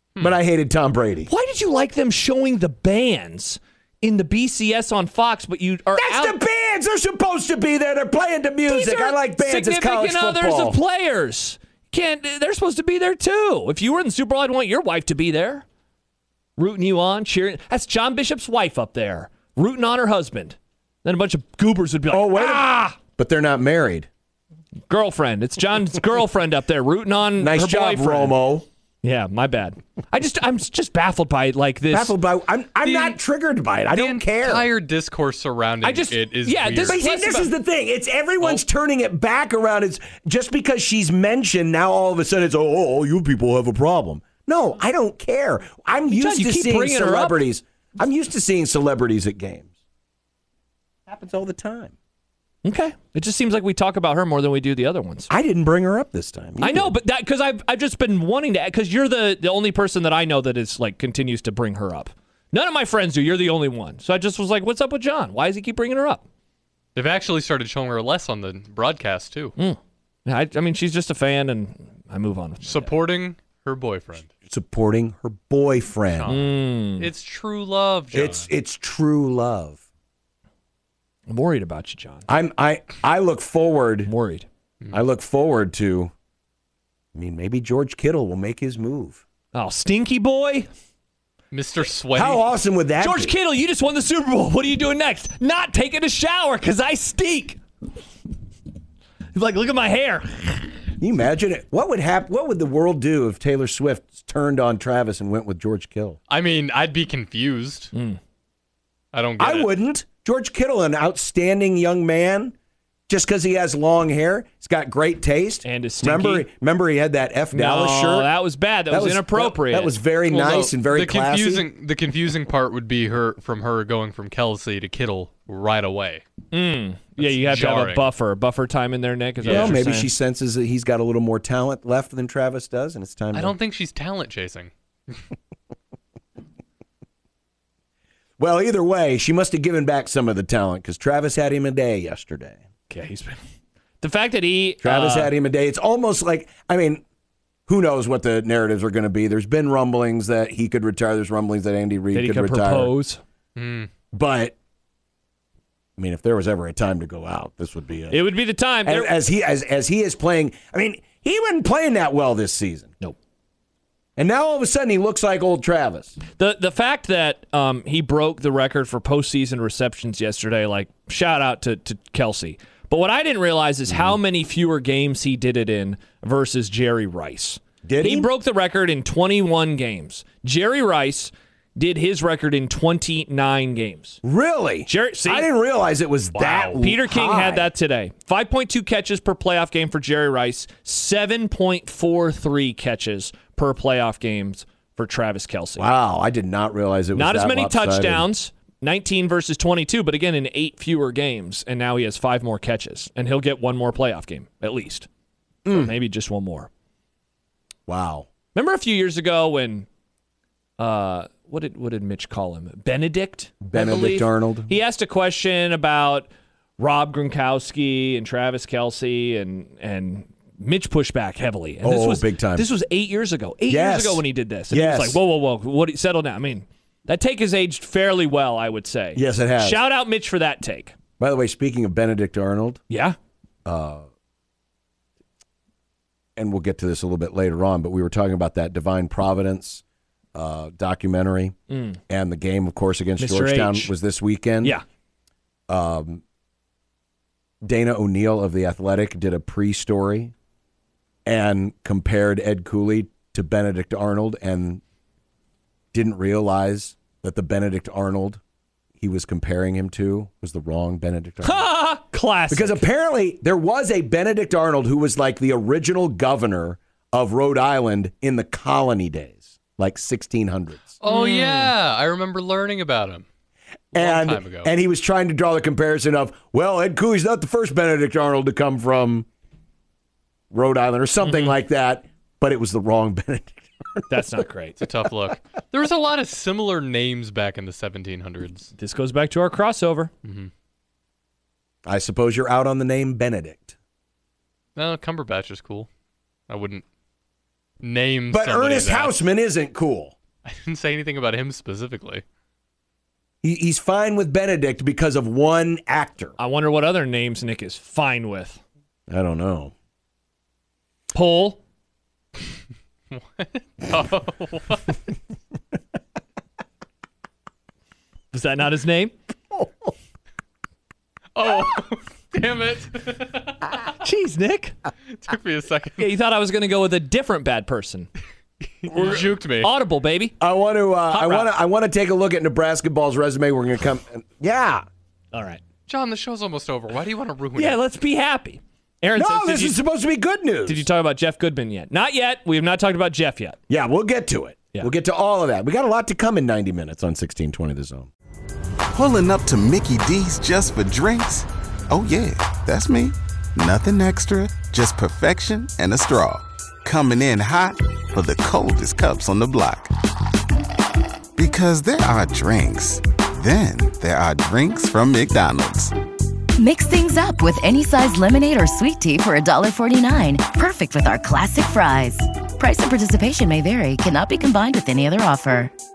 but I hated Tom Brady. Why did you like them showing the bands in the BCS on Fox, but you are That's out- the bands. They're supposed to be there. They're playing the These music. are I like bands. It's college significant others football. of players. Can't they're supposed to be there too? If you were in the Super Bowl, I'd want your wife to be there, rooting you on, cheering. That's John Bishop's wife up there, rooting on her husband. Then a bunch of goobers would be like, Oh, wait a- ah, but they're not married. girlfriend. It's John's girlfriend up there rooting on Nice her job, boyfriend. Romo. Yeah, my bad. I just I'm just baffled by like this. Baffled by. I'm. I'm The- not triggered by it. I the don't care. entire discourse surrounding I just- it is yeah, weird. this- But you see, Less this about- is the thing. It's everyone's Oh. turning it back around. It's just because she's mentioned now. All of a sudden, it's oh, oh, you people have a problem. No, I don't care. I'm used you to keep seeing bringing her up. celebrities. I'm used to seeing celebrities at games. Happens all the time. Okay, it just seems like we talk about her more than we do the other ones. I didn't bring her up this time. You I know, did. but that because I've I've just been wanting to because you're the the only person that I know that is like continues to bring her up. None of my friends do. You're the only one. So I just was like, what's up with John? Why does he keep bringing her up? They've actually started showing her less on the broadcast too, Hmm. I, I mean, she's just a fan, and I move on. with supporting her boyfriend. supporting her boyfriend. Oh, Hmm. It's true love, John. It's it's true love. I'm worried about you, John. I'm I I look I'm forward. worried. I look forward to. I mean, maybe George Kittle will make his move. Oh, stinky boy, Mr. Sweaty. How awesome would that George be? Kittle, you just won the Super Bowl. What are you doing next? Not taking a shower because I stink. He's like, look at my hair. Can you imagine it? What would happen? What would the world do if Taylor Swift turned on Travis and went with George Kittle? I mean, I'd be confused. Hmm. I don't get I it. wouldn't. George Kittle, an outstanding young man, just because he has long hair, he's got great taste. And is remember, stinky. remember, he had that F Dallas no, shirt. that was bad. That, was, inappropriate. That, was very Well, no, nice and very the classy. confusing the confusing part would be her from her going from Kelsey to Kittle right away. yeah. You have to have a jarring. buffer, buffer time in there, Nick. Is that Well, what you're maybe saying? she senses that he's got a little more talent left than Travis does, and it's time. I to- don't think she's talent chasing. Well, either way, she must have given back some of the talent because Travis had him a day yesterday. Okay, he's been. The fact that he Travis uh, had him a day. It's almost like I mean, who knows what the narratives are going to be? There's been rumblings that he could retire. There's rumblings that Andy Reid that he could could retire. propose. But I mean, if there was ever a time to go out, this would be it. It would be the time. As, There- as he as as he is playing, I mean, he wasn't playing that well this season, no, and now all of a sudden he looks like old Travis. the the fact that um, he broke the record for postseason receptions yesterday, like shout out to to Kelsey. But what I didn't realize is Mm-hmm. how many fewer games he did it in versus Jerry Rice. Did he? broke the record in 21 games. Jerry Rice did his record in 29 games. Really? Jer- see? I didn't realize it was that. Peter King had high. that today. 5.2 catches per playoff game for Jerry Rice, 7.43 catches per playoff games for Travis Kelsey. Wow, I did not realize it was Not as that many lopsided. touchdowns, 19 versus 22, but again, in eight fewer games. And now he has five more catches, and he'll get one more playoff game, at least. Or Hmm. maybe just one more. Wow. Remember a few years ago when, uh, what did what did Mitch call him? Benedict. I Benedict believe? Arnold. He asked a question about Rob Gronkowski and Travis Kelsey, and and Mitch pushed back heavily. And this Oh, was big time. This was eight years ago. Eight Yes. years ago when he did this. And he was Yes. like, whoa, whoa, whoa. What? Settle down. I mean, that take has aged fairly well, I would say. Yes, it has. Shout out Mitch for that take. By the way, speaking of Benedict Arnold, Yeah. and we'll get to this a little bit later on, but we were talking about that Divine Providence uh, documentary, and the game, of course, against Mr. Georgetown Mm. H. was this weekend. Yeah. Dana O'Neill of The Athletic did a pre story and compared Ed Cooley to Benedict Arnold and didn't realize that the Benedict Arnold he was comparing him to was the wrong Benedict Arnold. Ah, Classic. Because apparently there was a Benedict Arnold who was like the original governor of Rhode Island in the colony days, like 1600s. Oh yeah, I remember learning about him. and time ago. and he was trying to draw the comparison of, well, Ed Cooley's not the first Benedict Arnold to come from Rhode Island or something Mm-hmm. like that, but it was the wrong Benedict. That's not great. It's a tough look. there was a lot of similar names back in the 1700s. This goes back to our crossover. I suppose you're out on the name Benedict. No, Cumberbatch is cool. I wouldn't name. But somebody Ernest that. Houseman isn't cool. I didn't say anything about him specifically. He, he's fine with Benedict because of one actor. I wonder what other names Nick is fine with. I don't know. Pole. Was that not his name? Oh, damn it! Jeez, Nick. Took me a second. Yeah, you thought I was going to go with a different bad person. You juked me. Audible, baby. I want to. Uh, I route. want to. I want to take a look at Nebraska ball's resume. We're going to come. Yeah. All right. John, the show's almost over. Why do you want to ruin Yeah, it? let's be happy. Aaron No, says, did this you, is supposed to be good news. did you talk about Jeff Goodman yet? Not yet. We have not talked about Jeff yet. yeah, we'll get to it. Yeah. We'll get to all of that. We got a lot to come in 90 minutes on 1620 The Zone. Pulling up to Mickey D's just for drinks? Oh, yeah, that's me. Nothing extra, just perfection and a straw. Coming in hot for the coldest cups on the block. Because there are drinks, then there are drinks from McDonald's. Mix things up with any size lemonade or sweet tea for $1.49. Perfect with our classic fries. Price and participation may vary, cannot be combined with any other offer.